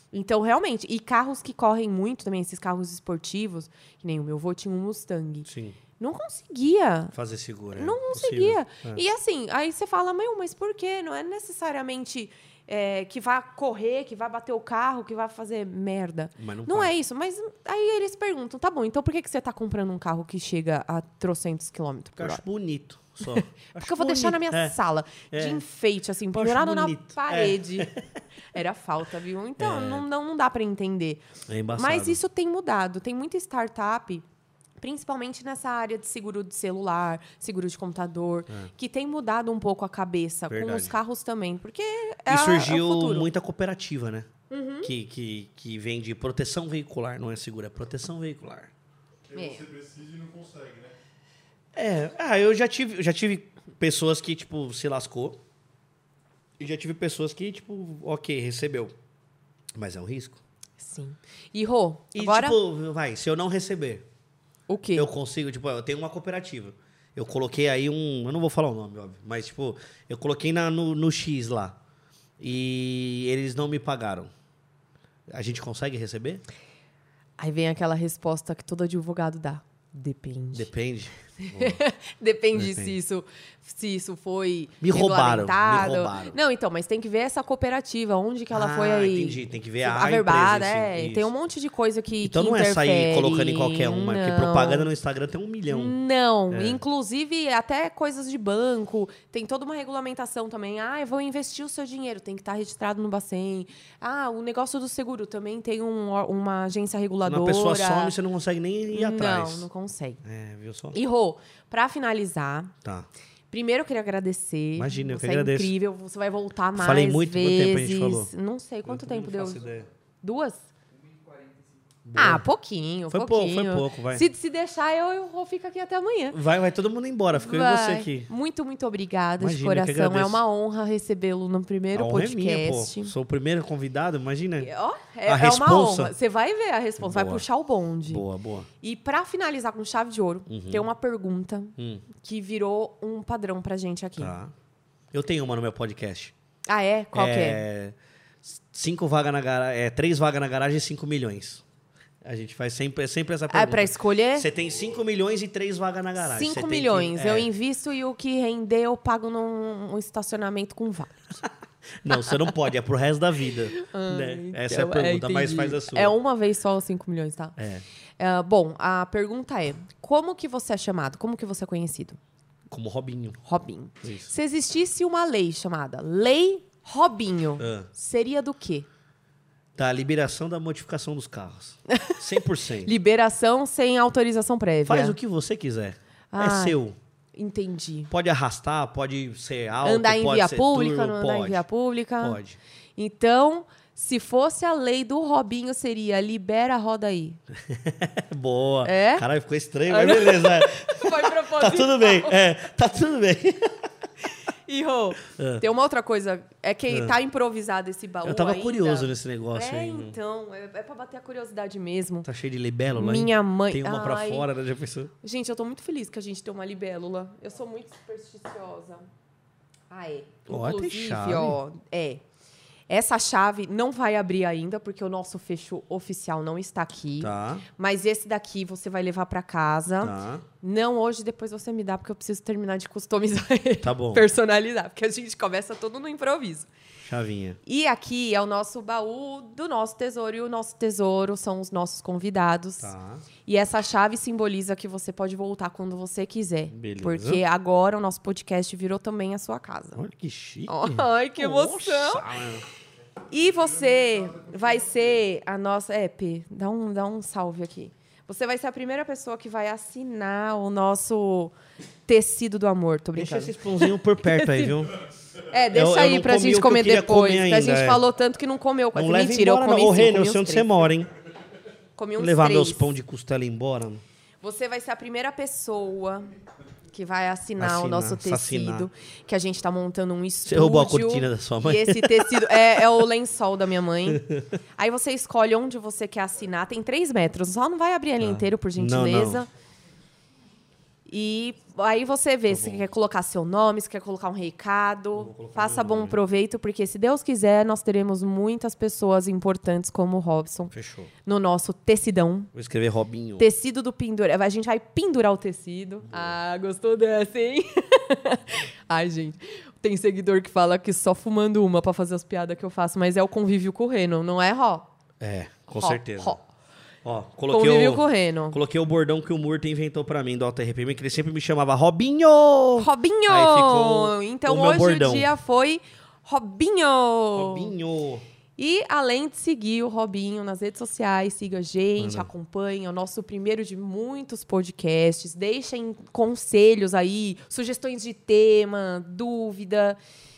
Então, realmente, e carros que correm muito também, esses carros esportivos, que nem o meu avô tinha um Mustang. Sim. Não conseguia Fazer seguro. é não impossível. é. conseguia. E assim, aí você fala, meu, mas por quê? Não é necessariamente é, que vá correr, que vá bater o carro, que vá fazer merda. Mas não é faz. isso. Mas aí eles perguntam, tá bom, então por que, que você tá comprando um carro que chega a trocentos quilômetros Porque por eu hora? acho bonito. Só. Porque É Porque eu vou deixar na minha sala É. de enfeite, assim, acho pendurado na bonito. É. parede. Era falta, viu? Então, não, não, não dá pra entender. É embaçado. Mas isso tem mudado. Tem muita startup, principalmente nessa área de seguro de celular, seguro de computador, que tem mudado um pouco a cabeça com os É. Verdade. carros também. Porque é, E é o surgiu futuro. Uhum. muita cooperativa, né? Que, que, que vende proteção veicular, não é seguro, é proteção veicular. Porque É. você precisa e não consegue, né? É, ah, eu já tive, já tive pessoas que, tipo, se lascou. E já tive pessoas que, tipo, ok, recebeu. Mas é um risco. Sim. E, Rô, E, agora tipo, vai, se eu não receber, o quê? eu consigo, tipo, eu tenho uma cooperativa. Eu coloquei aí um. Eu não vou falar o nome, óbvio, mas, tipo, eu coloquei na, no, no X lá. E eles não me pagaram. A gente consegue receber? Aí vem aquela resposta que todo advogado dá. Depende. Depende. Depende, se Depende. isso se isso foi Me roubaram, me regulamentado. roubaram. Não, então, mas tem que ver essa cooperativa, onde que ela Ah, foi aí. entendi, tem que ver a averbada, empresa, assim, é. sim, Tem um isso. monte de coisa que então que não é sair interfere. colocando em qualquer uma, é porque Não. propaganda no Instagram tem um É. milhão. Não, inclusive até coisas de banco, tem toda uma regulamentação também. Ah, eu vou investir o seu dinheiro, tem que estar registrado no Bacen. Ah, o negócio do seguro também tem um or- uma agência reguladora. Uma pessoa some, você não consegue nem ir atrás. Não, não consegue. É, viu só? E Rô, pra finalizar, Tá. Primeiro, eu queria agradecer. Imagina, eu você que agradeço. é incrível, você vai voltar mais Falei muito, quanto vezes. tempo a gente falou? Não sei, quanto tempo deu? Não faço ideia. Duas? Ah, pouquinho, Foi pouco, pouquinho. foi pouco, vai. Se, se deixar, eu, eu vou- fico aqui até amanhã. Vai, vai todo mundo embora, ficou eu e você Vai. aqui. Muito, muito obrigada de Imagina, eu que coração. É agradeço. uma honra recebê-lo no primeiro A honra é minha, pô. podcast. Sou o primeiro convidado, imagina. Ó, é, é A uma responsa. honra. Você vai ver a resposta, vai Boa. puxar o bonde. Boa, boa. E pra finalizar com chave de ouro, tem uma pergunta Uhum. Hum. que virou um padrão pra gente aqui. Tá. Eu tenho uma no meu podcast. Ah, é? Qual que é? Cinco vagas na garagem. É, três vagas na garagem e cinco milhões. A gente faz sempre, é sempre Ah, essa é pergunta. pra escolher? Você tem cinco milhões e três vagas na garagem. Você 5 tem milhões. que- é. Eu invisto e o que render eu pago num um estacionamento com vale. Não, você não pode, é pro resto da vida. né? Essa é a Então, pergunta, mas entendi. faz a sua. É uma vez só os 5 milhões, tá? É, É, bom, a pergunta é: como que você é chamado? Como que você é conhecido? como Robinho. Robinho. Isso. Se existisse uma lei chamada Lei Robinho, Ah. seria do quê? Tá, liberação da modificação dos carros. 100%. Liberação sem autorização prévia. Faz o que você quiser. Ah. É seu. Entendi. Pode arrastar, pode ser alto, andar em pode via ser pública, turbo, não andar pode. em via pública. Pode. Então, se fosse a lei do Robinho, seria libera a roda aí. Boa. É? Caralho, ficou estranho, mas beleza. é. Foi proposital. tá tudo bem. É, tá tudo bem. Então, E, Rô, tem uma outra coisa. É que tá improvisado esse baú Eu tava ainda. curioso nesse negócio É, aí. né? meu. então. É, é pra bater a curiosidade mesmo. Tá cheio de libélula, hein? Minha mãe- Tem uma pra Ai. fora, né? Já pensou? Gente, eu tô muito feliz que a gente tem uma libélula. Eu sou muito supersticiosa. Ah, é. Ó, tem Inclusive, chave. ó, é. Essa chave não vai abrir ainda, porque o nosso fecho oficial não está aqui. Tá, Mas esse daqui você vai levar pra casa. tá. Não hoje, depois você me dá, porque eu preciso terminar de customizar ele. Tá bom. Personalizar, porque a gente começa tudo no improviso. Chavinha. E aqui é o nosso baú do nosso tesouro. E o nosso tesouro são os nossos convidados. Tá. E essa chave simboliza que você pode voltar quando você quiser. Beleza. Porque agora o nosso podcast virou também a sua casa. Olha que chique. Ai, que emoção! Nossa. E você vai ser a nossa. É, P, dá um, dá um salve aqui. Você vai ser a primeira pessoa que vai assinar o nosso tecido do amor. Tô Deixa brincando. esses pãozinhos por perto aí, viu? É, deixa Eu- eu aí não pra comi o gente que eu comer queria depois. comer que a gente ainda, é. falou tanto que não comeu quase. Não leva Mentira, embora, eu comi não. Ô, cinco, Renan, eu comi sei uns onde você três. mora, hein? Comi uns Levar três. meus pão de costela embora. mano. Você vai ser a primeira pessoa que vai assinar, o Assinar, nosso tecido. assinar. Que a gente tá montando um estúdio. roubou a cortina da sua mãe? E esse tecido é, é o lençol da minha mãe. Aí você escolhe onde você quer assinar. Tem três metros. Só não vai abrir ele inteiro, por Ah. Não, não. gentileza. E aí você Tá vê se quer colocar seu nome, se quer colocar um recado. Faça bom proveito, porque se Deus quiser, nós teremos muitas pessoas importantes como o Robson Fechou. no nosso tecidão. Vou escrever Robinho. Tecido do pendura. A gente vai pendurar o tecido. Ah, gostou dessa, hein? Ai, gente. Tem seguidor que fala que só fumando uma pra fazer as piadas que eu faço, mas é o convívio com o Reno, não é Ró? É, com Ró, certeza. Ró. Ó, coloquei Convívio o, com o Reno. coloquei o bordão que o Murta inventou pra mim do Alto RPM, que ele sempre me chamava Robinho! Robinho! Aí ficou então o meu hoje bordão. o dia foi Robinho! Robinho! E além de seguir o Robinho nas redes sociais, siga a gente, acompanhe o nosso primeiro de muitos podcasts. Deixem conselhos aí, sugestões de tema, dúvida.